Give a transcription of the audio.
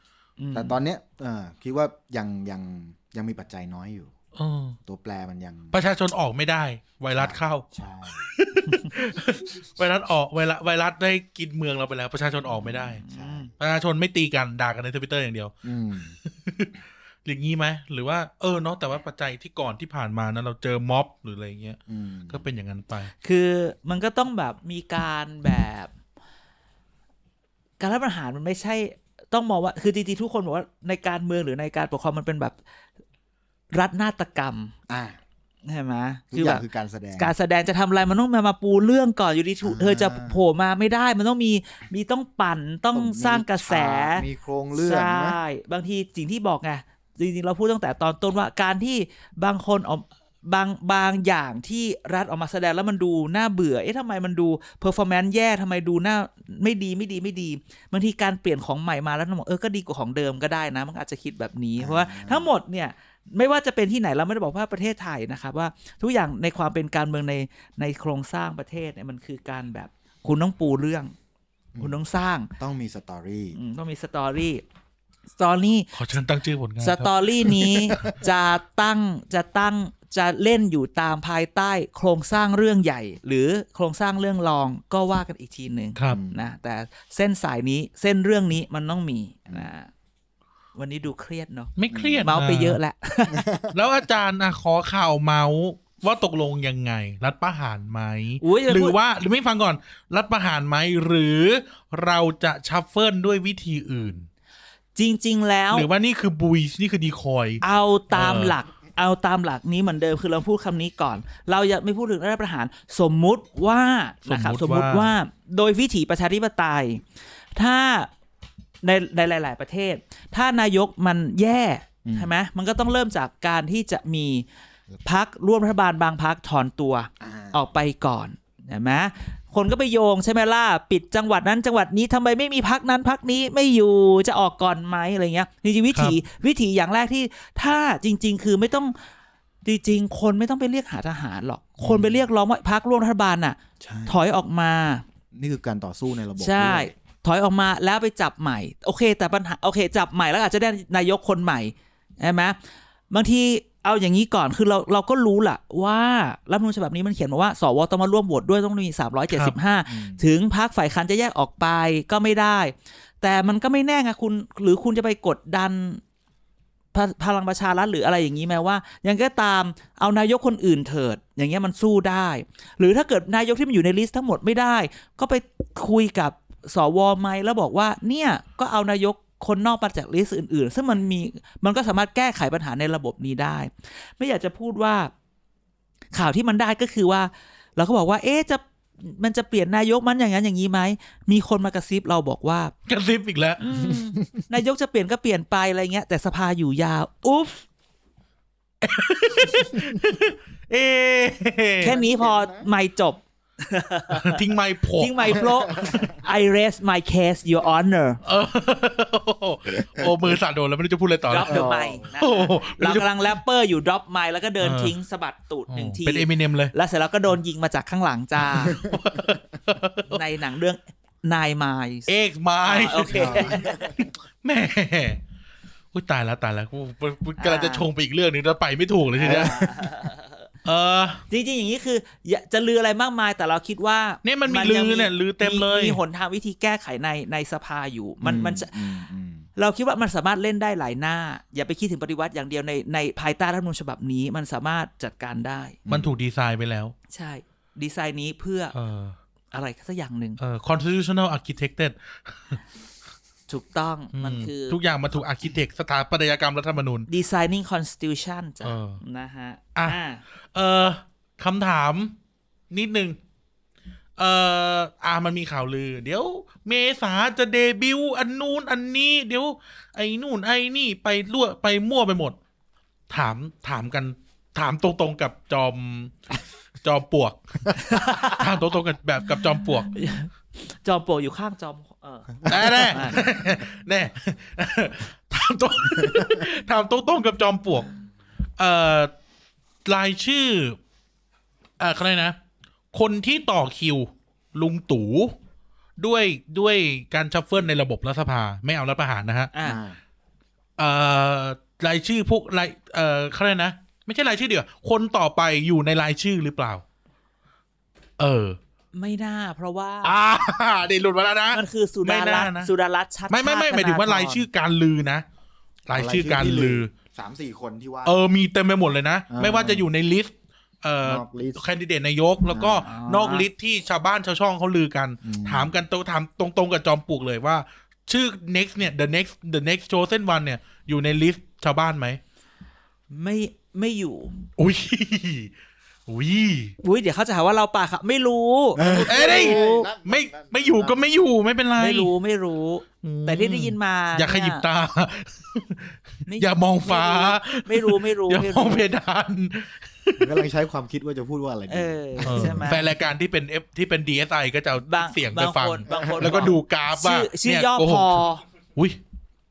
แต่ตอนเนี้ยเอ่อคิดว่ายังยังยังมีปัจจัยน้อยอยู่ เออ ตัวแปรมันยัง ประชาชนออกไม่ได้ ไวรัสเข้า ใช่ ไวรัสออกไวรัสไวรัสได้กินเมืองเราไปแล้ว ประชาชนออกไม่ได้ ใช่ ประชาชนไม่ตีกันด่ากันในทวิตเตอร์อย่างเดียว อืม อย่างนี้ไหมหรือว่าเออเนาะแต่ว่าปัจจัยที่ก่อนที่ผ่านมานะเราเจอม็อบหรืออะไรอย่างเงี้ย อืม ก็เป็นอย่างนั้นไป คือมันก็ต้องแบบมีการแบบ การรัฐประหารมันไม่ใช่ ต้องมองว่า คือจริงๆทุกคนบอกว่าในการเมืองหรือในการปกครองมันเป็นแบบรัฐนาฏกรรม อ่า ใช่ไหม ทุกอย่างคือการแสดง การแสดงจะทำอะไรมันต้องมามาปูเรื่องก่อนอยู่ดีถู อ่า เธอจะโผล่มาไม่ได้ มันต้องมีมีต้องปั่นต้อง มี สร้างกระแส ฉากมีโครงเรื่อง ใช นะ ่ บางทีสิ่งที่บอกไงจริงๆเราพูดตั้งแต่ตอนต้นว่าการที่บางคนออกบางบางอย่างที่รัฐออกมาแสดงแล้วมันดูน่าเบื่อ เอ๊ะทำไมมันดูเพอร์ฟอร์แมนซ์แย่ทำไมดูน่าไม่ดีไม่ดีไม่ดีบางทีการเปลี่ยนของใหม่มาแล้วมันบอกเออก็ดีกว่าของเดิมก็ได้นะ มันอาจจะคิดแบบนี้เพราะว่าทั้งหมดเนี่ยไม่ว่าจะเป็นที่ไหนเราไม่ได้บอกว่าประเทศไทยนะครับว่าทุกอย่างในความเป็นการเมืองในในโครงสร้างประเทศเนี่ยมันคือการแบบคุณต้องปูเรื่อง คุณต้องสร้าง ต้องมีสตอรี่ อืมต้องมีสตอรี่ สตอรี่ ขอเชิญตั้งชื่อผลงาน ส ครับ ตอรี่นี้ จะตั้ง จะตั้ง จะเล่นอยู่ตามภายใต้ โครงสร้างเรื่องใหญ่ หรือโครงสร้างเรื่องรองก็ว่ากันอีกทีหนึ่ง ครับ นะ แต่เส้นสายนี้ เส้นเรื่องนี้มันต้องมีนะ วันนี้ดูเครียดเนาะ ไม่เครียดน เมาส์ไปเยอะแล้ว แล้วอาจารย์อะขอข่าวเมาส์ว่าตกลงยังไง รัฐประหารไหม อุ๊ยอย่า หรื พู อ ด ว่าหรือไม่ฟังก่อน รัฐประหารไหม หรือเราจะชัฟเฟิลด้วยวิธีอื่น จริง ๆ แล้ว หรือว่านี่คือบุยนี่คือดีคอย เอาตาม เออ หลัก เอาตามหลักนี้เหมือนเดิมคือเราพูดคำนี้ก่อน เราอย่าไม่พูดถึงรัฐประหาร สมมุติว่านะครับสมมุติว่าโดยวิถีประชาธิปไตย ถ้าในในหลาย ๆ ประเทศ ถ้านายกมันแย่ใช่ไหมมันก็ต้องเริ่มจากการที่จะมีพักร่วมรัฐบาลบางพักถอนตัว อ่า ออกไปก่อนเห็นไหมคนก็ไปโยงใช่ไหมล่ะ ปิดจังหวัดนั้นจังหวัดนี้ทำไมไม่มีพักนั้นพักนี้ไม่อยู่จะออกก่อนไหมอะไรเงี้ยจริงๆวิถีวิถีอย่างแรกที่ถ้าจริง ๆ คือไม่ต้องจริงๆคนไม่ต้องไปเรียกหาทหารหรอก คนไปเรียกร้องว่าพักร่วมรัฐบาลน่ะ ใช่ ถอยออกมา นี่คือการต่อสู้ในระบบ ใช่ ด้วย ถอยออกมาแล้วไปจับใหม่ โอเค แต่ปัญหาโอเค จับใหม่แล้วอาจจะได้นายกคนใหม่ใช่ไหมบางทีเอาอย่างนี้ก่อนคือเราเราก็รู้ล่ะ ว่ารัฐธรรมนูญฉบับนี้มันเขียนมาว่าสวต้องมาร่วมโหวตด้วยต้องมี 375 อืม ถึงพักฝ่ายค้านจะแยกออกไปก็ไม่ได้ แต่มันก็ไม่แน่ไงคุณ หรือคุณจะไปกดดันพพลังประชารัฐหรืออะไรอย่างนี้ไหมว่า ยังก็ตามเอานายกคนอื่นเถิด อย่างเงี้ยมันสู้ได้ หรือถ้าเกิดนายกที่มันอยู่ในลิสต์ทั้งหมดไม่ได้ ก็ไปคุยกับสวไหมแล้วบอกว่าเนี่ยก็เอานายกคนนอกมาจากลิสต์อื่น ๆ ซึ่งมันมีมันก็สามารถแก้ไขปัญหาในระบบนี้ได้ ไม่อยากจะพูดว่า ข่าวที่มันได้ก็คือว่า เราก็บอกว่า เอ๊ะจะมันจะเปลี่ยนนายกมันอย่างนั้นอย่างนี้ไหมมีคนมากระซิบเราบอกว่า กระซิบอีกแล้ว นายกจะเปลี่ยนก็เปลี่ยนไปอะไรเงี้ย แต่สภาอยู่ยาวอุ๊บ เอ๊ะ แค่นี้พอไม่จบ ทิ้งไม้ผก ทิ้งไมโคร I rest my case your honor เออโอ้มือสั่นโดนแล้วไม่รู้จะพูดอะไรต่อ ดร แล้ อ ว ปเดอะไมค์ โอ้โห เรากำลังแรปเปอร์อยู่ดรอปไมค์แล้วก็เดิน เออ ทิ้งสะบัดตูดหนึ่งที เป็นเอมิเนมเลย แล้วเสร็จแล้วก็โดนยิงมาจากข้างหลังจ้า ในหนังเรื่องนายไมล์ เอกไม้ อ่าโอเค แหม่อุ้ยตายแล้วตายแล้วกูกูกำลังจะชงไปอีกเรื่องหนึงแล้วไปไม่ถูกเลยทีเนี้ยเออ จริงๆ อย่างนี้คืออย่าจะลืออะไรมากมายแต่เราคิดว่า เนี่ยมันมี ง ลือเนี่ยลือเต็มเลย มีหนทางวิธีแก้ไขในในสภาอยู่มันมันจะ อืมอืม เราคิดว่ามันสามารถเล่นได้หลายหน้า อย่าไปคิดถึงปฏิวัติอย่างเดียวในในภายใต้รัฐธรรมนูญฉบับนี้มันสามารถจัดการได้ มันถูกดีไซน์ไปแล้ว ใช่ ดีไซน์นี้เพื่อ เออ อะไรสักอย่างหนึ่ง เออ constitutional architected ถูกต้อง อืม มันคือ ทุกอย่างมันถูก architect สถาปัตยกรรมรัฐธรรมนูญ designing constitution จ้ะ เออ นะฮะ อ่ะ อ่ะ เออคำถาม นิดนึง เอออ่ามันมีข่าวลือ เดี๋ยว เมษาจะเดบิวต์อันนู้นอันนี้ เดี๋ยว ไอ้นู่นไอ้นี่ไปรั่วไปมั่วไปหมด ถามถามกัน ถามตรงๆกับจอม จอมปลวก ถามตรงๆกับแบบกับจอมปลวก จอมโปรอยู่ข้างจอมเออ แน่แน่ อ่ะ แน่ถามตรง ถามตรงตรงๆกับจอมปลวก เอ่อรายชื่อ เอ่อใครนะ คนที่ต่อคิว ลุงตู่ด้วยด้วยการชัฟเฟิลในระบบรัฐสภา ไม่เอารัฐประหารนะฮะ อ่ะ เอ่อรายชื่อพวกรายเอ่อเขาเรียกนะ ไม่ใช่รายชื่อเดียว คนต่อไปอยู่ในรายชื่อหรือเปล่า เออ ไม่น่าเพราะว่า อ่าได้หลุดมาแล้วนะ มันคือสุดา ไม่ รั น่า ตน์ นะ สุดารัตน์ชัด ไม่ไม่ไม่ ชติ หมายถึงว่า ธน รายชื่อการลือนะ รายชื่อการลือ สามสี่คนที่ว่า เออมีเต็มไปหมดเลยนะ อ่า ไม่ว่าจะอยู่ในลิสต์เอ่อน อกลิสต์ แคนดิเดตนายก แล้วก็ าน น อกลิสต์ที่ชาวบ้านชาวช่องเขาลือกัน อืม ถามกันตรงถามตรงๆกับจอมปลวกเลยว่า ชื่อ next เนี่ย the next the next chosen one เนี่ย อยู่ในลิสต์ชาวบ้านไหม ไม่ไม่อยู่ อุ้ยอุ้ย อุ้ยเดี๋ยวเขาจะหาว่าเราปากครับไม่รู้ เอ้ยได้ไม่ไม่อยู่ก็ไม่อยู่ไม่เป็นไร ไม่รู้ไม่รู้ อืม แต่ที่ได้ยินมา อย่าขยิบ เนี่ ตา ไม่ อย่ามองฟ้า ไม่รู้ไม่รู้ อย่า ไม่ มอ รู้ งเพดาน กำลังใช้ความคิดว่าจะพูดว่าอะไรดี เออ เออ ใช่ไหม แฟนรายการที่เป็น F ที่เป็น DSI ก็จะเอา บาง เสียงไปฟัง บางคนบางคน แล้วก็ดูกราฟว่า ชื่อชื่อ เนี่ย ย่อ โก พ ห อก อุ้ย